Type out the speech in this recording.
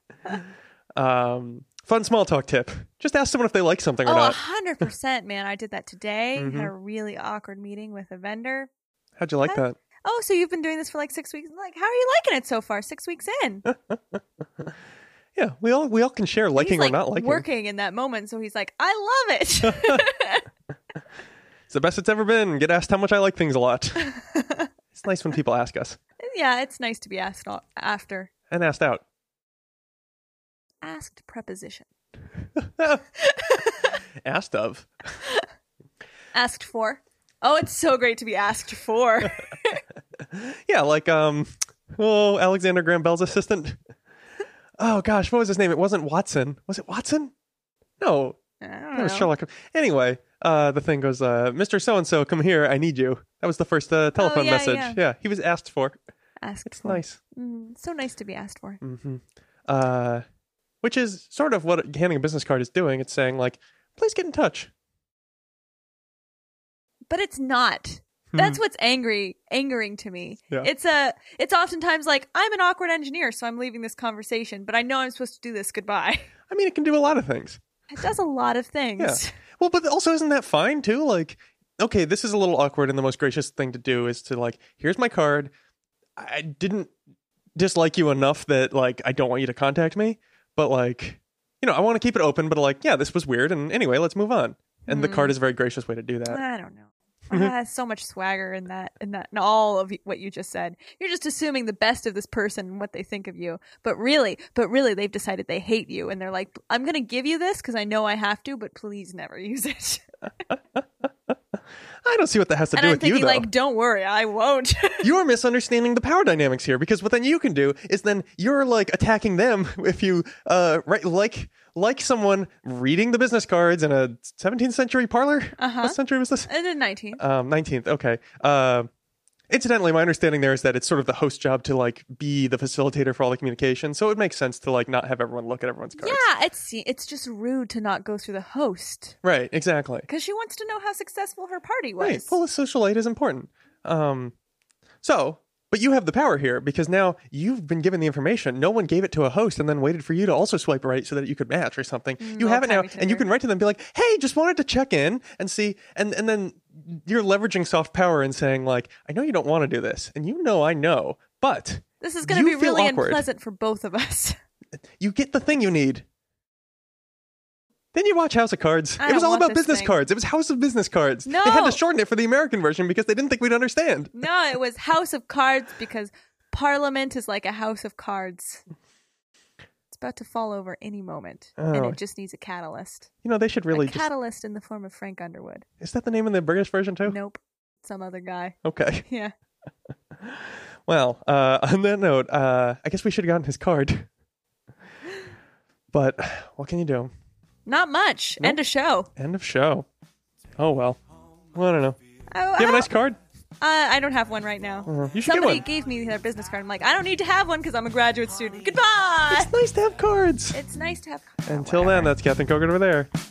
um fun small talk tip just ask someone if they like something or Oh, a not Mm-hmm. 100%, man. I did that today. Had a really awkward meeting with a vendor. how'd you like that Oh, so you've been doing this for like 6 weeks. Like, how are you liking it so far? 6 weeks in. yeah we all we all can share liking He's like or not liking working in that moment, so he's like, "I love it." it's the best it's ever been get asked how much i like things a lot it's nice when people ask us yeah, it's nice to be asked al- after. and asked out Asked preposition. asked of Asked for. Oh, it's so great to be asked for. Yeah, like um, oh Alexander Graham Bell's assistant. Oh gosh, what was his name? It wasn't Watson. Was it Watson? No, I that don't was know. Sherlock. Anyway, uh, the thing goes, uh, Mister So and So, come here, I need you. That was the first uh, telephone Oh, yeah, message. yeah. he was asked for. Asked It's for. nice. Mm, so nice to be asked for. hmm Uh, which is sort of what handing a business card is doing. It's saying like, please get in touch. But it's not. That's what's angry, angering to me. Hmm. Yeah. It's a. It's oftentimes like I'm an awkward engineer, so I'm leaving this conversation, but I know I'm supposed to do this. Goodbye. I mean, it can do a lot of things. It does a lot of Yeah. things. Well, but also isn't that fine too? Like, okay, this is a little awkward, and the most gracious thing to do is to like, here's my card. I didn't dislike you enough that like I don't want you to contact me, but like, you know, I want to keep it open. But like, yeah, this was weird, and anyway, let's move on. And the Hmm. card is a very gracious way to do that. I don't know. Mm-hmm. Ah, There's so much swagger in that, in that, in all of y- what you just said. You're just assuming the best of this person and what they think of you. But really, but really, they've decided they hate you, and they're like, "I'm going to give you this because I know I have to, but please never use it." I don't see what that has to And do I'm with you thinking, though. like, "Don't worry, I won't." you're misunderstanding the power dynamics here because what then you can do is then you're like attacking them if you uh right like like someone reading the business cards in a 17th century parlor what century was this and then 19. um 19th okay uh incidentally my understanding there is that it's sort of the host job to like be the facilitator for all the communication so it makes sense to like not have everyone look at everyone's cards Yeah, it's it's just rude to not go through the host right exactly because she wants to know how successful her party was. Right. Well, the social aid is important. Um, so, but you have the power here because now you've been given the information. No one gave it to a host and then waited for you to also swipe right so that you could match or something. you old have it now, timey and you Tinder. can write to them and be like, "Hey, just wanted to check in and see." And and then you're leveraging soft power and saying like, "I know you don't want to do this, and you know I know, but this is going you to be feel really awkward. unpleasant for both of us. you get the thing you need." Then you watch House of Cards. I it was don't all want about this business thing. cards. It was House of Business Cards. They had No. to shorten it for the American version because they didn't think we'd understand. No, it was House of Cards because Parliament is like a house of cards. It's about to fall over any moment, and Oh. it just needs a catalyst. You know, they should really a just. catalyst in the form of Frank Underwood. Is that the name in the British version too? Nope, some other guy. Okay. Yeah. Well, uh, on that note, uh, I guess we should have gotten his card. But what can you do? Not much. End of show. End of show. Oh, well. I don't know. Oh, You have a I- nice card? uh, I don't have one right now. You should Somebody get one. gave me their business card. I'm like, I don't need to have one because I'm a graduate student. Goodbye. It's nice to have cards. It's nice to have. Until then, that's Catherine Kogan over there.